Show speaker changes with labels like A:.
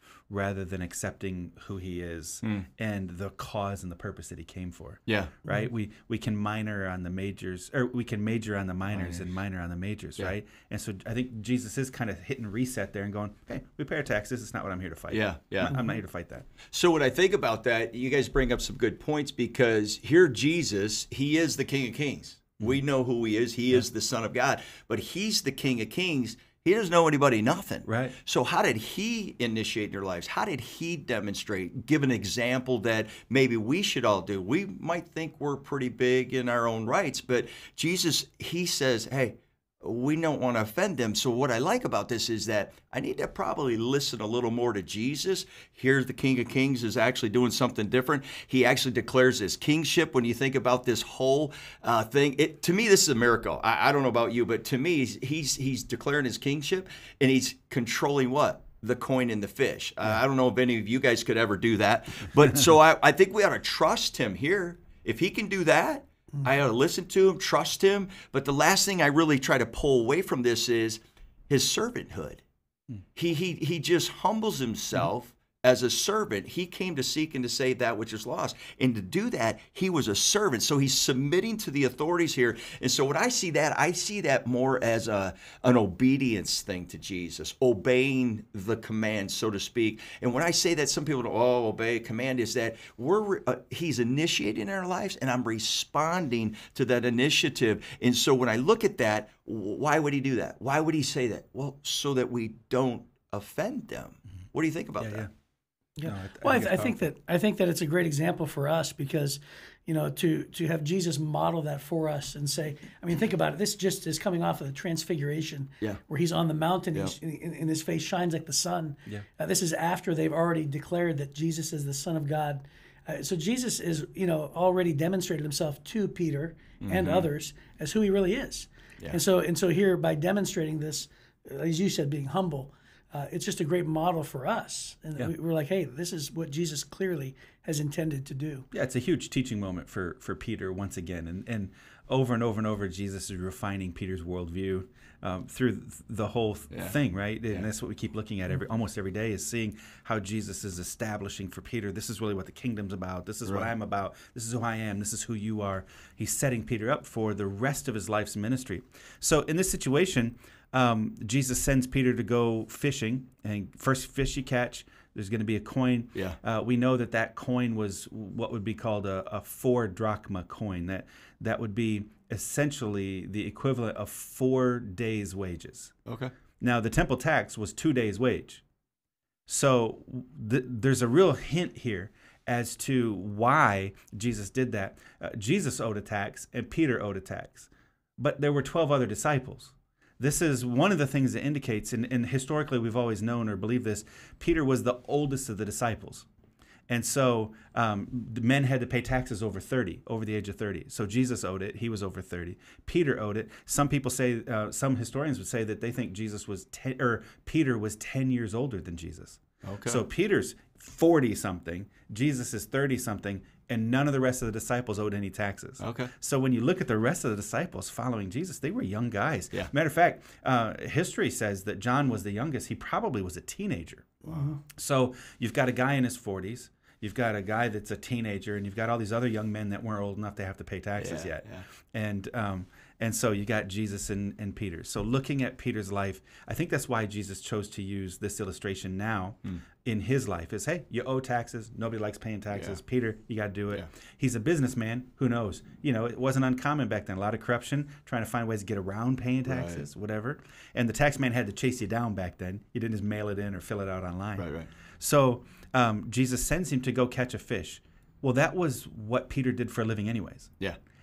A: rather than accepting who he is hmm. and the cause and the purpose that he came for.
B: Yeah.
A: Right? Hmm. We we can minor on the majors or we can major on the minors and minor on the majors, right? And so I think Jesus is kind of hitting reset there and going, "Hey, we pay our taxes. It's not what I'm here to fight.
B: Yeah, yeah.
A: I'm not- I'm not hmm. here to fight that."
B: So when I think about that, you guys bring up some good points because here Jesus, he is the King of Kings. We know who he is. He is the Son of God, but he's the King of Kings. He doesn't know anybody nothing.
A: Right.
B: So how did he initiate in their lives? How did he demonstrate, give an example that maybe we should all do? We might think we're pretty big in our own rights, but Jesus, he says, hey, we don't want to offend them. So what I like about this is that I need to probably listen a little more to Jesus. Here, the King of Kings is actually doing something different. He actually declares his kingship. When you think about this whole uh, thing, it to me this is a miracle. I, I don't know about you, but to me he's he's, he's declaring his kingship and he's controlling what the coin and the fish. Uh, I don't know if any of you guys could ever do that, but so I, I think we ought to trust him here. If he can do that, I ought to listen to him, trust him. But the last thing I really try to pull away from this is his servanthood. Hmm. He, he, he just humbles himself as a servant. He came to seek and to save that which is lost. And to do that, he was a servant. So he's submitting to the authorities here. And so when I see that, I see that more as a, an obedience thing to Jesus, obeying the command, so to speak. And when I say that, some people go, oh, obey a command, is that we're uh, he's initiating our lives and I'm responding to that initiative. And so when I look at that, why would he do that? Why would he say that? Well, so that we don't offend them. What do you think about
A: Yeah,
B: that?
A: yeah.
C: Yeah.
A: No, I-
C: well, I,
A: think
C: th- I think that I think that it's a great example for us because, you know, to to have Jesus model that for us and say, I mean, think about it. This just is coming off of the Transfiguration,
B: Yeah.
C: where he's on the mountain, he's, and, and his face shines like the sun.
A: Yeah.
C: Uh, this is after they've already declared that Jesus is the Son of God. Uh, so Jesus is, you know, already demonstrated himself to Peter and
A: Mm-hmm.
C: others as who he really is. Yeah. And so and so here by demonstrating this, as you said, being humble, uh, it's just a great model for us. And we- we're like, hey, this is what Jesus clearly has intended to do.
A: Yeah, it's a huge teaching moment for for Peter once again, and and over and over and over, Jesus is refining Peter's worldview um, through the whole th- thing, right? And that's what we keep looking at every almost every day is seeing how Jesus is establishing for Peter. This is really what the kingdom's about. This is what I'm about. This is who I am. This is who you are. He's setting Peter up for the rest of his life's ministry. So in this situation. Um, Jesus sends Peter to go fishing, and first fish you catch, there's going to be a coin.
B: Yeah.
A: Uh, we know that that coin was what would be called a, a four drachma coin. That that would be essentially the equivalent of four days' wages.
B: Okay.
A: Now the temple tax was two days' wage, so th- there's a real hint here as to why Jesus did that. Uh, Jesus owed a tax, and Peter owed a tax, but there were twelve other disciples. This is one of the things that indicates, and, and historically we've always known or believed this, Peter was the oldest of the disciples. And so um, the men had to pay taxes over 30, over the age of 30. So Jesus owed it. He was over 30. Peter owed it. Some people say, uh, some historians would say that they think Jesus was 10, or Peter was 10 years older than Jesus.
B: Okay.
A: So Peter's 40 something, Jesus is 30 something, and none of the rest of the disciples owed any taxes.
B: Okay.
A: So when you look at the rest of the disciples following Jesus, they were young guys.
B: Yeah.
A: Matter of fact, uh, history says that John was the youngest. He probably was a teenager. Wow. So you've got a guy in his 40s. You've got a guy that's a teenager, and you've got all these other young men that weren't old enough to have to pay taxes
B: Yeah,
A: yet.
B: yeah.
A: And um, And so you got Jesus and, and Peter. So looking at Peter's life, I think that's why Jesus chose to use this illustration now
B: Hmm.
A: in his life is hey, you owe taxes. Nobody likes paying taxes.
B: Yeah.
A: Peter, you got to do it.
B: Yeah.
A: He's a businessman. Who knows? You know, it wasn't uncommon back then. A lot of corruption, trying to find ways to get around paying taxes, whatever. And the tax man had to chase you down back then. You didn't just mail it in or fill it out online.
B: Right, right.
A: So um, Jesus sends him to go catch a fish. Well, that was what Peter did for a living, anyways.
B: Yeah.